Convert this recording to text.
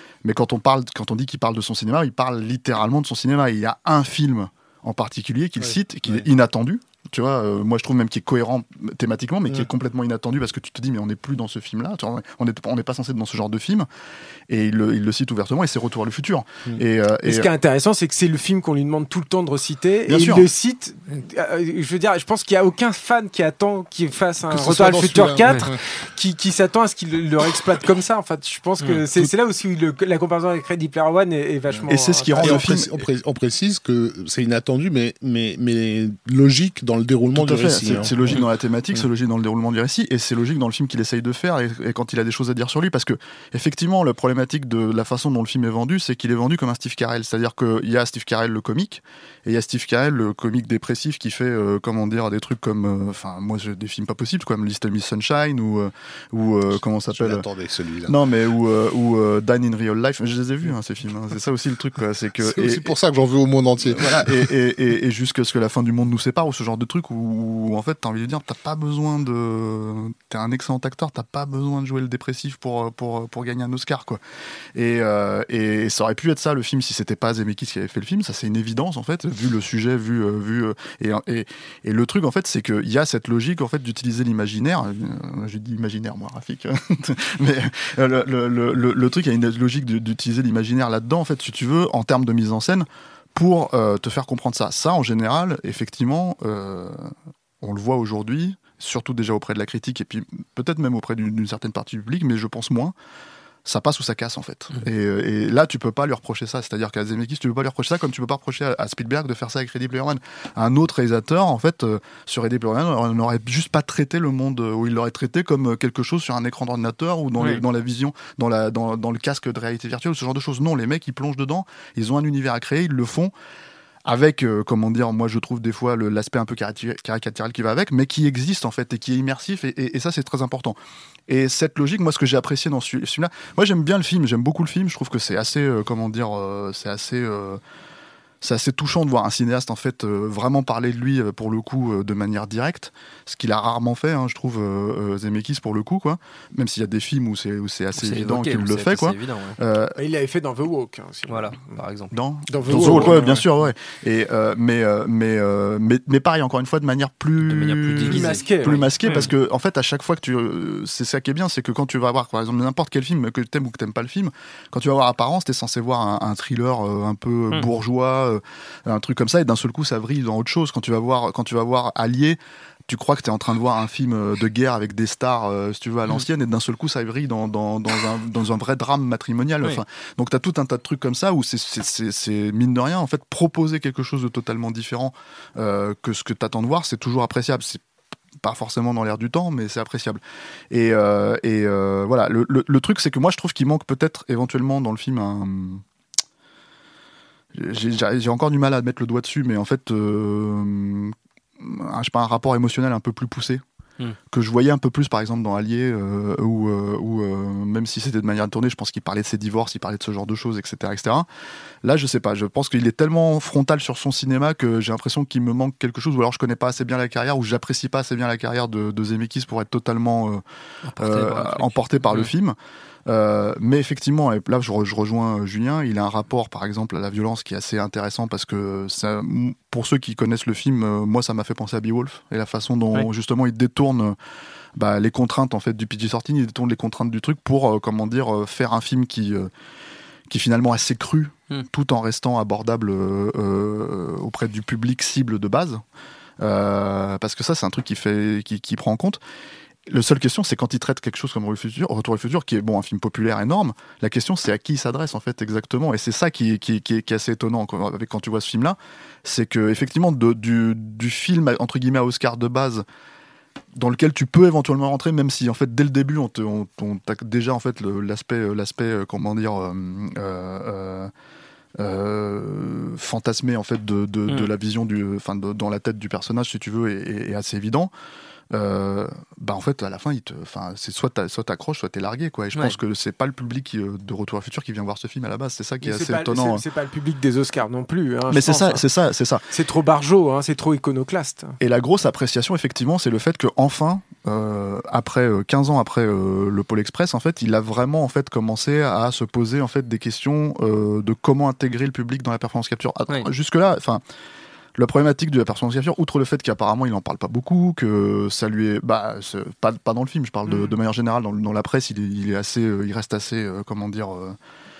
Mais quand on parle, quand on dit qu'il parle de son cinéma, il parle littéralement de son cinéma. Il y a un film en particulier qu'il Ouais. cite, qui Ouais. est inattendu. Tu vois, euh, moi je trouve même qu'il est cohérent thématiquement, mais qui Ouais. est complètement inattendu parce que tu te dis, mais on n'est plus dans ce film-là, on n'est on n'est pas censé être dans ce genre de film. Et il le, il le cite ouvertement, et c'est Retour à le futur. Mm. Et, euh, Et et- ce qui est intéressant, c'est que c'est le film qu'on lui demande tout le temps de reciter. Bien et sûr. il le cite. euh, je veux dire, je pense qu'il n'y a aucun fan qui attend qu'il fasse un Retour à le futur celui-là, 4 ouais. qui, qui s'attend à ce qu'il le exploite comme ça. En fait, je pense que Mm. c'est Tout- c'est là aussi où le- la comparaison avec Ready Player One est, est vachement. Et c'est ce qui rend le on, film- précise, on pré- on précise que c'est inattendu, mais, mais, mais logique dans le déroulement Tout à du fait. récit. C'est hein. c'est logique dans la thématique, Mm. c'est logique dans le déroulement du récit, et c'est logique dans le film qu'il essaye de faire et, et quand il a des choses à dire sur lui. Parce que, effectivement, la problématique de la façon dont le film est vendu, c'est qu'il est vendu comme un Steve Carell. C'est-à-dire qu'il y a Steve Carell, le comique, et il y a Steve Carell, le comique dépressif, qui fait, euh, comment dire, des trucs comme. euh, Enfin, moi, j'ai des films pas possibles, comme Little Miss Sunshine, ou. euh, ou euh, comment ça Je s'appelle l'attendais celui-là. Non, mais ou, euh, ou euh, Dan in Real Life. Je les ai vus, hein, ces films. hein. C'est ça aussi le truc, quoi. C'est que. C'est et- aussi pour ça que j'en veux au monde entier. voilà, et, et, et, et jusqu'à ce que la fin du monde nous sépare, ou ce genre de truc où, où, en fait t'as envie de dire t'as pas besoin de. T'es un excellent acteur, t'as pas besoin de jouer le dépressif pour, pour, pour gagner un Oscar, quoi. Et, euh, et ça aurait pu être ça le film si c'était pas Zemeckis qui avait fait le film, ça c'est une évidence en fait, vu le sujet, vu. euh, vu euh, et, et, et le truc en fait, c'est qu'il y a cette logique en fait d'utiliser l'imaginaire. J'ai dit imaginaire, moi, Rafik. Mais le, le, le, le- truc, il y a une logique d'utiliser l'imaginaire là-dedans, en fait, si tu veux, en termes de mise en scène pour euh, te faire comprendre ça. Ça, en général, effectivement, euh, on le voit aujourd'hui, surtout déjà auprès de la critique et puis peut-être même auprès d'une d'une certaine partie du public, mais je pense moins. Ça passe ou ça casse en fait. Mmh. Et, euh, et là, tu peux pas lui reprocher ça. C'est-à-dire qu'à Zemeckis, tu peux pas lui reprocher ça comme tu peux pas reprocher à, à Spielberg de faire ça avec Ready Player One. Un autre réalisateur, en fait, euh, sur Ready Player One, on n'aurait juste pas traité le monde, euh, ou il l'aurait traité comme euh, quelque chose sur un écran d'ordinateur ou dans, Oui. les- dans la vision, dans, la, dans, dans le casque de réalité virtuelle, ce genre de choses. Non, les mecs, ils plongent dedans, ils ont un univers à créer, ils le font avec, euh, comment dire, moi je trouve des fois l'aspect un peu caricatu- caricatural qui va avec, mais qui existe en fait et qui est immersif, et, ça c'est très important. Et cette logique, moi ce que j'ai apprécié dans ce ce film-là, moi j'aime bien le film, j'aime beaucoup le film, je trouve que c'est assez, euh, comment dire, euh, c'est assez... c'est assez touchant de voir un cinéaste en fait euh, vraiment parler de lui euh, pour le coup euh, de manière directe, ce qu'il a rarement fait, hein, je trouve euh, euh, Zemeckis pour le coup quoi. Même s'il y a des films où c'est où c'est assez évident qu'il le fait quoi. évident, ouais. Euh, Il l'avait fait dans The Walk. hein. Voilà, par exemple. dans Dans The dans The Walk, Walk, ouais, ouais, bien sûr, ouais. Et euh, mais, euh, mais euh, mais mais pareil, encore une fois, de manière plus De manière plus déguisée. masquée, plus oui. masquée, Ouais. parce que en fait, à chaque fois que tu, c'est ça qui est bien, c'est que quand tu vas voir, par exemple, n'importe quel film que t'aimes ou que t'aimes pas le film, quand tu vas voir Apparence, t'es censé voir un, un thriller euh, un peu Hmm. bourgeois, euh, un truc comme ça, et d'un seul coup, ça vrille dans autre chose. Quand tu vas voir, quand tu vas voir Allié. Tu crois que tu es en train de voir un film euh, de guerre avec des stars, euh, si tu veux, à l'ancienne, et d'un seul coup, ça vrille dans, dans, dans, un, dans un vrai drame matrimonial. Oui. Enfin, donc, tu as tout un tas de trucs comme ça où c'est- mine de rien, en fait, proposer quelque chose de totalement différent euh, que ce que tu attends de voir, c'est toujours appréciable. C'est pas forcément dans l'air du temps, mais c'est appréciable. Et, euh, et euh, voilà, le, le- le truc, c'est que moi, je trouve qu'il manque peut-être éventuellement dans le film un. J'ai encore du mal à mettre le doigt dessus, mais en fait, euh, un, je sais pas, un rapport émotionnel un peu plus poussé. Hmm. Que je voyais un peu plus, par exemple, dans Allier, euh, où, euh, où, euh, même si c'était de manière tournée, je pense qu'il parlait de ses divorces, il parlait de ce genre de choses, etc. etc. Là, je sais pas, je pense qu'il est tellement frontal sur son cinéma que j'ai l'impression qu'il me manque quelque chose, ou alors je connais pas assez bien la carrière, ou j'apprécie pas assez bien la carrière de, de Zemeckis pour être totalement euh, Emporté par le truc. emporté par le Mm. film. Euh, mais effectivement, et là je, re- je rejoins euh, Julien, il a un rapport par exemple à la violence qui est assez intéressant parce que ça, pour ceux qui connaissent le film, euh, moi ça m'a fait penser à Beowulf et la façon dont Ouais. justement il détourne bah, les contraintes en fait du PG-13, il détourne les contraintes du truc pour comment dire faire un film qui qui est finalement assez cru Mm. tout en restant abordable euh, euh, auprès du public cible de base. Euh, parce que ça, c'est un truc qui, fait, qui, qui prend en compte. Le seule question, c'est quand il traite quelque chose comme Retour au futur, qui est bon un film populaire énorme. La question, c'est à qui il s'adresse en fait exactement. Et c'est ça qui, qui, qui, est- qui est assez étonnant quand, quand tu vois ce film-là, c'est que effectivement de- du, du film entre guillemets à Oscar de base, dans lequel tu peux éventuellement rentrer, même si en fait dès le début on te, on, on t'a déjà en fait l'aspect, l'aspect euh, comment dire. euh, euh, euh, fantasmé en fait de, de, de Mm. la vision du de- dans la tête du personnage si tu veux est assez évident euh, bah en fait à la fin il te enfin c'est soit t'accroches soit t'es largué quoi et je Ouais. pense que c'est pas le public qui, euh, de Retour à futur qui vient voir ce film à la base c'est ça qui est, assez pas- étonnant c'est- C'est pas le public des Oscars non plus. hein, mais c'est ça hein. c'est ça c'est ça C'est trop barjot, hein, c'est trop iconoclaste. et la grosse appréciation, effectivement, c'est le fait que enfin, euh, après euh, 15 ans après euh, le Pôle Express, en fait, il a vraiment en fait commencé à se poser en fait des questions euh, de comment intégrer le public dans la performance capture. Ah, Oui. Jusque là, enfin. La problématique de la capture, outre le fait qu'apparemment il en parle pas beaucoup, que ça lui est, bah, pas, pas dans le film, je parle de, de manière générale dans, la presse, il est, il est assez, euh, il reste assez, euh, comment dire,